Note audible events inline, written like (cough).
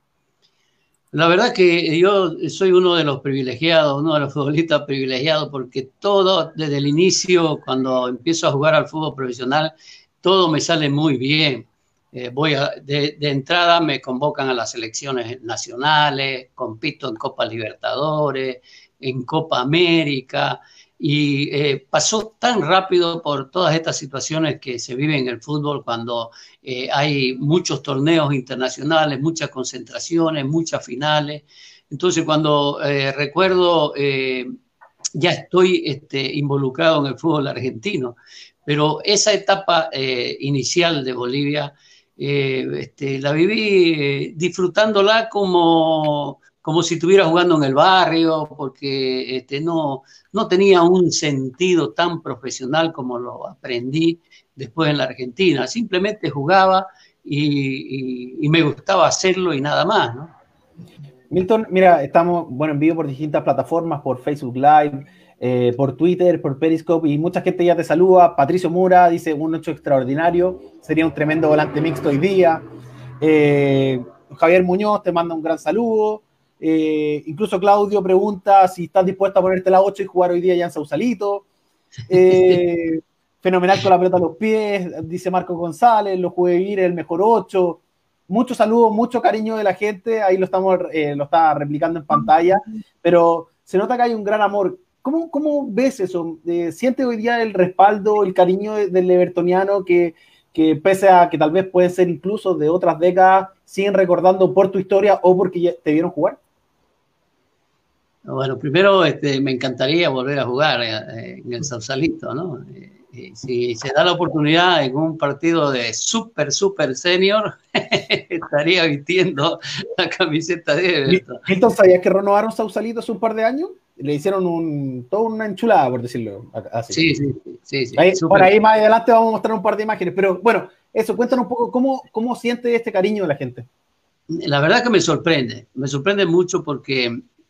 La verdad que yo soy uno de los privilegiados, uno de los futbolistas privilegiados, porque todo, desde el inicio, cuando empiezo a jugar al fútbol profesional, todo me sale muy bien. eh, voy de, entrada me convocan a las selecciones nacionales, compito en Copa Libertadores, en Copa América, y eh, pasó tan rápido por todas estas situaciones que se viven en el fútbol cuando eh, hay muchos torneos internacionales, muchas concentraciones, muchas finales. Entonces, cuando recuerdo, ya estoy este, involucrado en el fútbol argentino, pero esa etapa inicial de Bolivia eh, este, la viví eh, disfrutándola como, como si estuviera jugando en el barrio, porque este, no, no tenía un sentido tan profesional como lo aprendí después en la Argentina. Simplemente jugaba y, me gustaba hacerlo y nada más. Milton, mira, estamos bueno, en vivo por distintas plataformas, por Facebook Live, eh, por Twitter, por Periscope, y mucha gente ya te saluda. Patricio Mura dice un hecho extraordinario, sería un tremendo volante mixto hoy día. Eh, Javier Muñoz te manda un gran saludo. Eh, incluso Claudio pregunta si estás dispuesto a ponerte la 8 y jugar hoy día ya en Sausalito. (laughs) fenomenal con la pelota a los pies, dice Marco González, lo jugué vivir el mejor 8. Mucho saludo, mucho cariño de la gente, ahí lo estamos, lo está replicando en pantalla, pero se nota que hay un gran amor. ¿Cómo, ves eso? Eh, ¿Sientes hoy día el respaldo, el cariño del evertoniano que, que pese a que tal vez puede ser incluso de otras décadas, siguen recordando por tu historia o porque te vieron jugar? Bueno, primero este, me encantaría volver a jugar eh, en el Sausalito, ¿no? Eh, si se da la oportunidad en un partido de súper, súper senior, (laughs) estaría vistiendo la camiseta de Everton. Entonces, ¿sabías que renovaron Sausalito hace un par de años? le hicieron un, toda una enchulada, por decirlo así. Sí, sí, sí. por ahí más adelante vamos a mostrar un par de imágenes, pero bueno, eso, cuéntanos un poco cómo, cómo siente este cariño de la gente. La verdad que me sorprende, me sorprende mucho porque